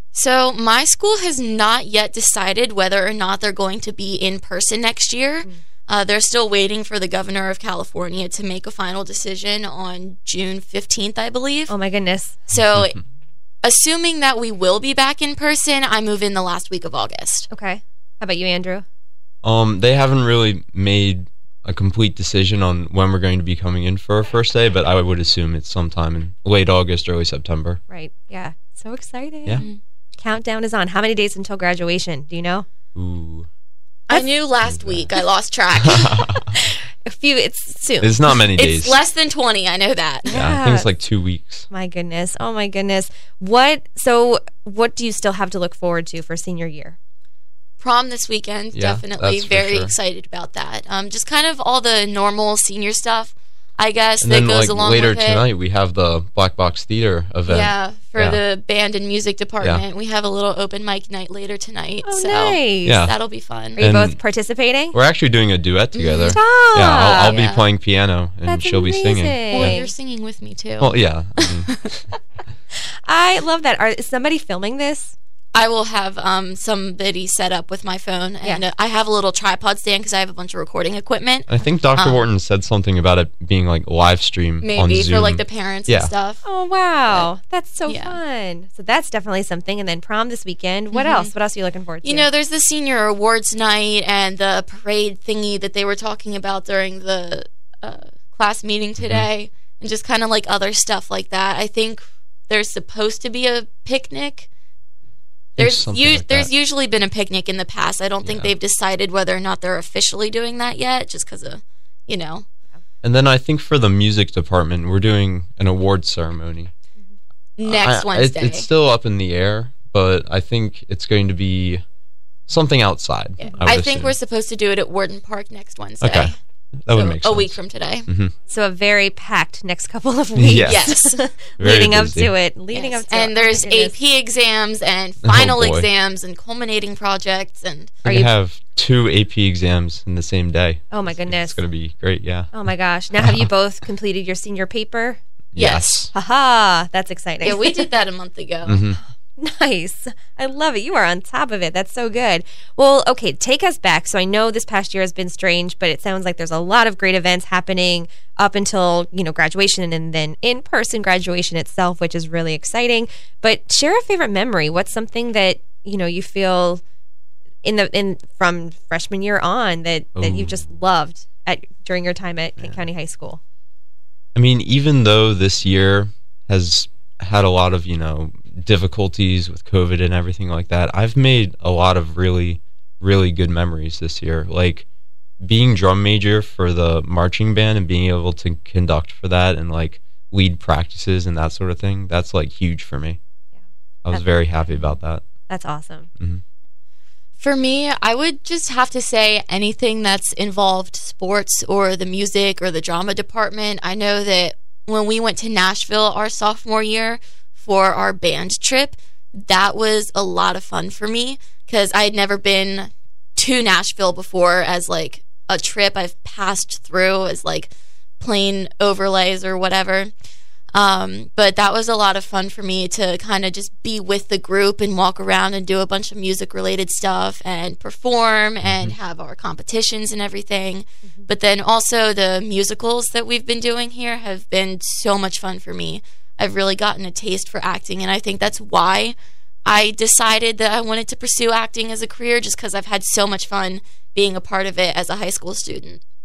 so my school has not yet decided whether or not they're going to be in person next year uh, they're still waiting for the governor of california to make a final decision on june 15th i believe Oh my goodness. so assuming that we will be back in person i move in the last week of august Okay. How about you, Andrew? Um, they haven't really made a complete decision on when we're going to be coming in for our first day, but I would assume it's sometime in late August, early September. Right. Yeah. So exciting. Yeah. Countdown is on. How many days until graduation? Do you know? Ooh, I knew last week. I lost track. A few. It's soon. it's not many days. it's less than 20. I know that. yeah, I think it's like two weeks. My goodness. Oh my goodness. What? So, what do you still have to look forward to for senior year? Prom this weekend. Yeah, definitely very sure. excited about that. Um, just kind of all the normal senior stuff, I guess, And that then goes like along later with it. tonight, we have the Black Box Theater event. Yeah, for Yeah. the band and music department. We have a little open mic night later tonight. Oh, so nice. Yeah. that'll be fun. Are you And- both participating? We're actually doing a duet together. Stop. Yeah, I'll, I'll Yeah. be playing piano and That's she'll be singing. Well, Yeah. you're singing with me too. Well, yeah. I mean, I love that. Are, is somebody filming this? I will have um, somebody set up with my phone, and Yeah. uh, I have a little tripod stand because I have a bunch of recording equipment. I think Dr. Wharton said something about it being like live stream on Maybe Zoom. for like the parents Yeah. and stuff. Oh wow, that's so yeah. fun. So that's definitely something. And then prom this weekend. What else? What else are you looking forward to? Mm-hmm. You know, there's the senior awards night and the parade thingy that they were talking about during the uh, class meeting Mm-hmm. today, and just kind of like other stuff like that. I think there's supposed to be a picnic. There's u- like there's usually been a picnic in the past. I don't think Yeah. they've decided whether or not they're officially doing that yet, just because of, you know. And then I think for the music department, we're doing an award ceremony. Next I- it- Wednesday. it's still up in the air, but I think it's going to be something outside. I, I think assume. we're supposed to do it at Worton Park next Wednesday. Okay. That would So make a week from today. so a very packed next couple of weeks. Yes. Yes. Very leading up to it. Leading Yes. up to it. and Oh, there's my. AP exams and final boy. exams and culminating projects and We're you- have two AP exams in the same day. Oh my goodness. It's gonna be great. Yeah. Oh my gosh. Now have you both completed your senior paper? Yes. Haha, that's exciting. yeah, we did that a month ago. Mm-hmm. Nice. I love it. You are on top of it. That's so good. Well, okay, take us back. So I know this past year has been strange, but it sounds like there's a lot of great events happening up until, you know, graduation and then in-person graduation itself, which is really exciting. But share a favorite memory. What's something that, you know, you feel in the in from freshman year on that that you just loved at during your time at Kent County High School? I mean, even though this year has had a lot of, you know, difficulties with COVID and everything like that, I've made a lot of really, really good memories this year. Like being drum major for the marching band and being able to conduct for that and like lead practices and that sort of thing. That's like huge for me. Yeah. I was That's- very happy about that. That's awesome. Mm-hmm. For me, I would just have to say anything that's involved sports or the music or the drama department. I know that when we went to Nashville our sophomore year for our band trip, that was a lot of fun for me because I had never been to Nashville before as like a trip I've passed through as like plane overlays or whatever. Um, but that was a lot of fun for me to kind of just be with the group and walk around and do a bunch of music related stuff and perform and have our competitions and everything. But then also the musicals that we've been doing here have been so much fun for me. I've really gotten a taste for acting, and I think that's why I decided that I wanted to pursue acting as a career just because I've had so much fun being a part of it as a high school student.